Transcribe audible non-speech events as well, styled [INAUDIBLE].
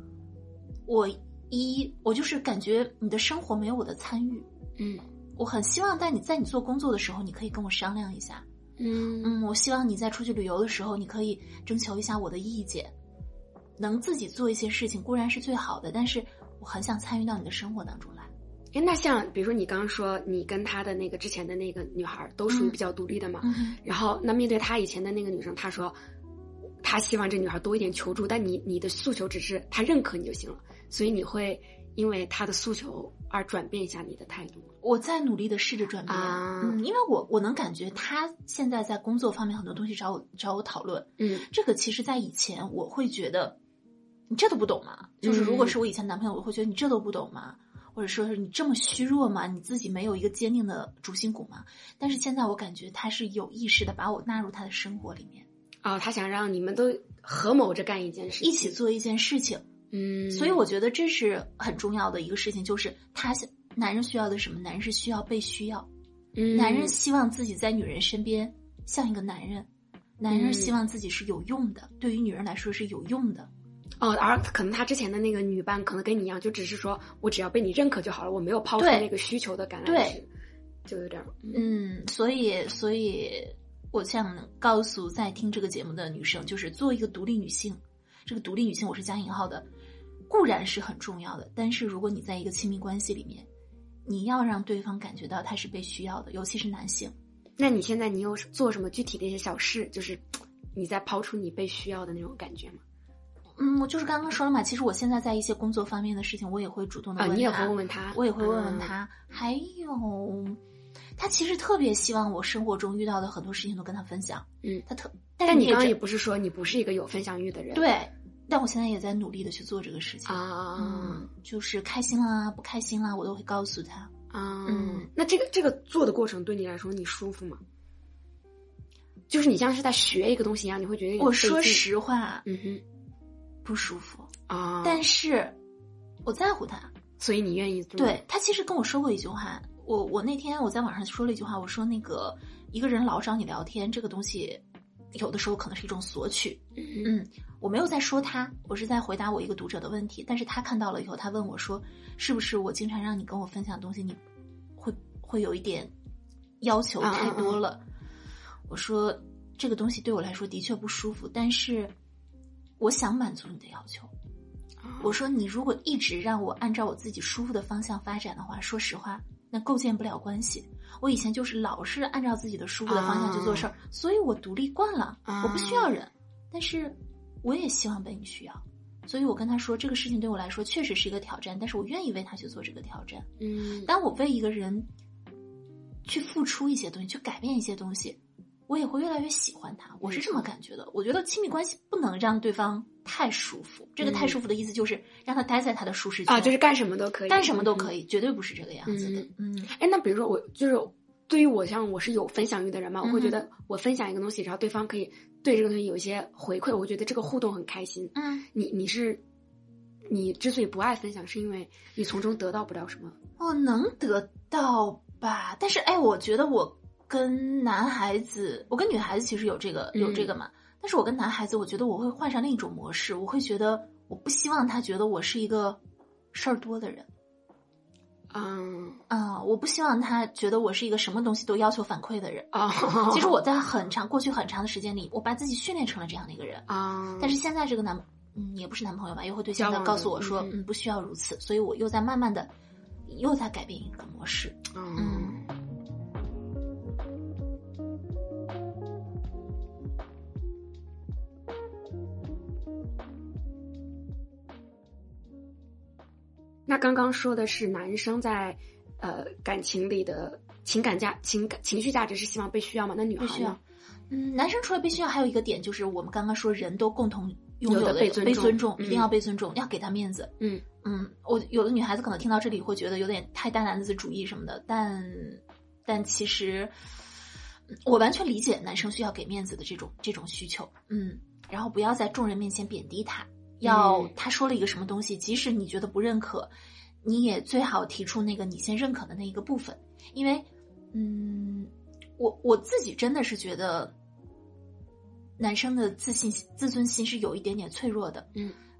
我一我就是感觉你的生活没有我的参与，嗯我很希望在你在你做工作的时候，你可以跟我商量一下，嗯嗯，我希望你在出去旅游的时候，你可以征求一下我的意见，能自己做一些事情固然是最好的，但是我很想参与到你的生活当中来。哎，那像比如说你刚刚说你跟他的那个之前的那个女孩都属于嗯比较独立的嘛，嗯，然后那面对他以前的那个女生，他说他希望这女孩多一点求助，但你你的诉求只是他认可你就行了，所以你会因为他的诉求而转变一下你的态度吗。我在努力的试着转变，啊嗯，因为我我能感觉他现在在工作方面很多东西找我找我讨论，嗯这个其实在以前我会觉得你这都不懂吗？就是如果嗯是我以前男朋友，我会觉得你这都不懂吗？或者说是你这么虚弱吗？你自己没有一个坚定的主心骨吗？但是现在我感觉他是有意识的把我纳入他的生活里面，哦，他想让你们都合谋着干一件事情，一起做一件事情。嗯，所以我觉得这是很重要的一个事情，就是他想男人需要的是什么？男人是需要被需要。嗯男人希望自己在女人身边像一个男人，男人嗯希望自己是有用的，对于女人来说是有用的。哦，而可能他之前的那个女伴可能跟你一样，就只是说我只要被你认可就好了，我没有抛出对那个需求的橄榄对枝，就有点儿嗯嗯，所以，所以我想告诉在听这个节目的女生，就是做一个独立女性。这个独立女性，我是加引号的，固然是很重要的，但是如果你在一个亲密关系里面，你要让对方感觉到他是被需要的，尤其是男性。那你现在你有做什么具体的一些小事，就是你在抛出你被需要的那种感觉吗？嗯，我就是刚刚说了嘛，其实我现在在一些工作方面的事情，我也会主动的啊，问他，你也会问问他，我也会问问嗯。他。还有，他其实特别希望我生活中遇到的很多事情都跟他分享。嗯，他特，但你你也刚刚知也不是说你不是一个有分享欲的人，对，但我现在也在努力的去做这个事情。啊、嗯，就是开心啦、不开心啦，我都会告诉他。啊，嗯那这个这个做的过程对你来说你舒服吗？就是你像是在学一个东西一样，你会觉得有点我说费劲，实话嗯哼不舒服，啊，但是我在乎他。所以你愿意做对他其实跟我说过一句话，我我那天我在网上说了一句话，我说那个一个人老找你聊天这个东西，有的时候可能是一种索取。嗯嗯，我没有在说他，我是在回答我一个读者的问题。但是他看到了以后，他问我说，是不是我经常让你跟我分享东西，你会会有一点要求啊啊太啊多了？我说这个东西对我来说的确不舒服，但是我想满足你的要求。啊我说你如果一直让我按照我自己舒服的方向发展的话，说实话，那构建不了关系。我以前就是老是按照自己的舒服的方向去做事儿，所以我独立惯了，啊我不需要人，但是我也希望被你需要。所以我跟他说，这个事情对我来说确实是一个挑战，但是我愿意为他去做这个挑战。嗯当我为一个人去付出一些东西，去改变一些东西，我也会越来越喜欢他。我是这么感觉的。我觉得亲密关系不能让对方太舒服。这个太舒服的意思就是让他待在他的舒适圈嗯啊，就是干什么都可以，嗯干什么都以。可以，绝对不是这个样子的。嗯哎，那比如说我就是对于我像我是有分享欲的人嘛，我会觉嗯哼得我分享一个东西，然后对方可以对这个东西有一些回馈，我会觉得这个互动很开心。嗯，你你是你之所以不爱分享，是因为你从中得到不了什么。我哦能得到吧？但是哎，我觉得我跟男孩子，我跟女孩子其实有这个有嗯这个嘛。但是我跟男孩子，我觉得我会换上另一种模式，我会觉得我不希望他觉得我是一个事儿多的人。嗯啊、我不希望他觉得我是一个什么东西都要求反馈的人。啊， [LAUGHS] 其实我在很长过去很长的时间里，我把自己训练成了这样的一个人。啊，但是现在这个男，嗯，也不是男朋友吧，约会对象交他往告的诉我说，嗯嗯嗯，不需要如此，所以我又在慢慢的，又在改变一个模式。嗯。那刚刚说的是男生在呃感情里的情感价、情感情绪价值是希望被需要吗？那女孩被呢？需要嗯，男生除了被需要，还有一个点就是我们刚刚说人都共同拥有有的的被尊重重，一定嗯要被尊重，要给他面子。嗯嗯，我有的女孩子可能听到这里会觉得有点太大男子主义什么的，但但其实嗯我完全理解男生需要给面子的这种这种需求。嗯，然后不要在众人面前贬低他，要嗯他说了一个什么东西，即使你觉得不认可，你也最好提出那个你先认可的那一个部分，因为嗯，我我自己真的是觉得。男生的自信心、自尊心是有一点点脆弱的，